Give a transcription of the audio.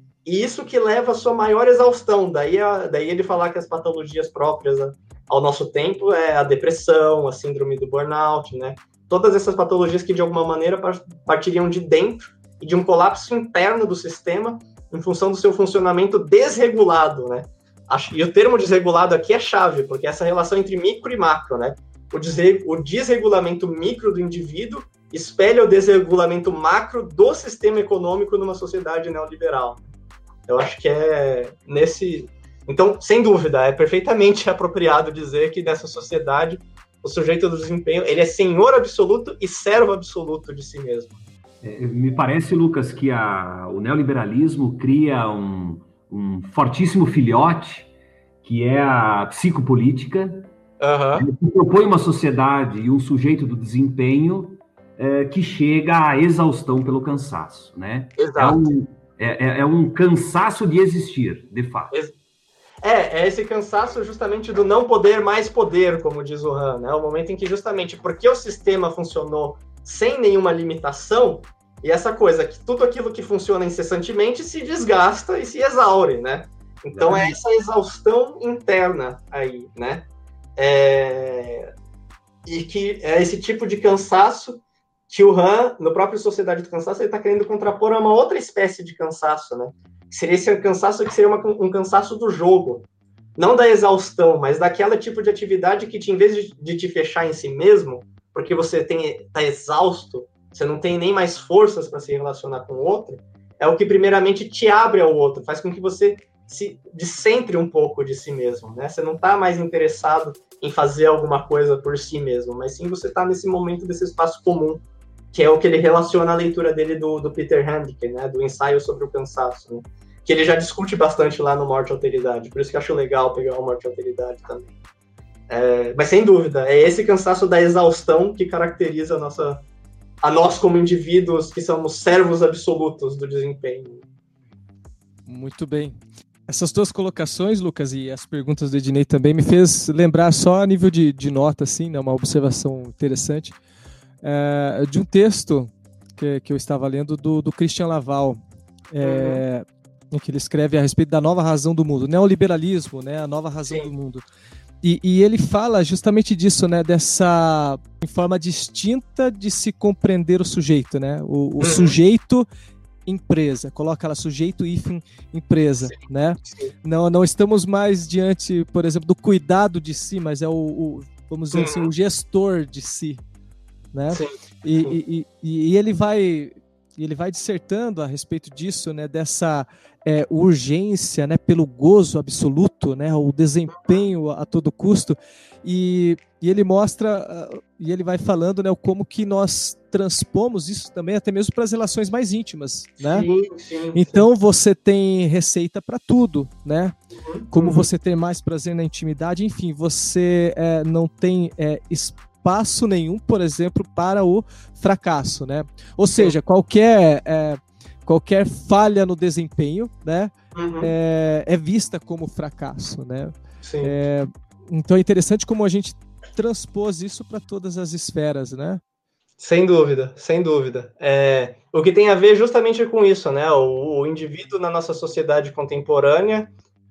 E isso que leva à sua maior exaustão. Daí, a, daí ele falar que as patologias próprias ao nosso tempo é a depressão, a síndrome do burnout, né? Todas essas patologias que de alguma maneira partiriam de dentro e de um colapso interno do sistema em função do seu funcionamento desregulado, né? E o termo desregulado aqui é chave, porque essa relação entre micro e macro, né? O, o desregulamento micro do indivíduo espelha o desregulamento macro do sistema econômico numa sociedade neoliberal. Eu acho que é nesse. Então, sem dúvida, é perfeitamente apropriado dizer que nessa sociedade o sujeito do desempenho ele é senhor absoluto e servo absoluto de si mesmo. É, me parece, Lucas, que a, o neoliberalismo cria um, um fortíssimo filhote, que é a psicopolítica, uhum. que propõe uma sociedade e um sujeito do desempenho é, que chega à exaustão pelo cansaço. Né? Exato. É um, é, é, é um cansaço de existir, de fato. É, é esse cansaço justamente do não poder mais poder, como diz o Han, né? O momento em que justamente porque o sistema funcionou sem nenhuma limitação, e essa coisa que tudo aquilo que funciona incessantemente se desgasta e se exaure, né? Então é essa exaustão interna aí, né? É... E que é esse tipo de cansaço que o Han, no próprio Sociedade do Cansaço, ele está querendo contrapor a uma outra espécie de cansaço, né? Seria esse cansaço que seria uma, um cansaço do jogo, não da exaustão, mas daquela tipo de atividade que, te, em vez de, de te fechar em si mesmo, porque você tem tá exausto, você não tem nem mais forças para se relacionar com o outro, é o que primeiramente te abre ao outro, faz com que você se descentre um pouco de si mesmo, né? Você não está mais interessado em fazer alguma coisa por si mesmo, mas sim você está nesse momento desse espaço comum, que é o que ele relaciona a leitura dele do, do Peter Handke, né? Do ensaio sobre o cansaço, né? que ele já discute bastante lá no Morte e Alteridade, por isso que eu acho legal pegar o Morte e Alteridade também. É, mas sem dúvida, é esse cansaço da exaustão que caracteriza a nossa a nós como indivíduos que somos servos absolutos do desempenho. Muito bem. essas duas colocações, Lucas, e as perguntas do Ednei também me fez lembrar só a nível de, de nota, assim, né, uma observação interessante, é, de um texto que, que eu estava lendo do, do Christian Laval, é, uhum. em que ele escreve a respeito da nova razão do mundo, neoliberalismo, né, a nova razão Sim. do mundo. E, e, ele fala justamente disso, né? Dessa forma distinta de se compreender o sujeito, né? O, o uhum. sujeito empresa, coloca lá sujeito hífen empresa, sim, né? Sim. Não, não estamos mais diante, por exemplo, do cuidado de si, mas é o, o vamos dizer uhum. assim, o gestor de si, né? E, e, e, ele vai ele vai dissertando a respeito disso, né? Dessa é, urgência, né? Pelo gozo absoluto, né? O desempenho a todo custo e, e ele mostra uh, e ele vai falando, né? Como que nós transpomos isso também até mesmo para as relações mais íntimas, né? Sim, sim, então sim. você tem receita para tudo, né? Como uhum. você tem mais prazer na intimidade, enfim, você é, não tem é, espaço nenhum, por exemplo, para o fracasso, né? Ou seja, qualquer é, qualquer falha no desempenho, né? Uhum. É, é, vista como fracasso, né? É, então é interessante como a gente transpôs isso para todas as esferas, né? Sem dúvida, sem dúvida. É, o que tem a ver justamente com isso, né? O, o, indivíduo na nossa sociedade contemporânea,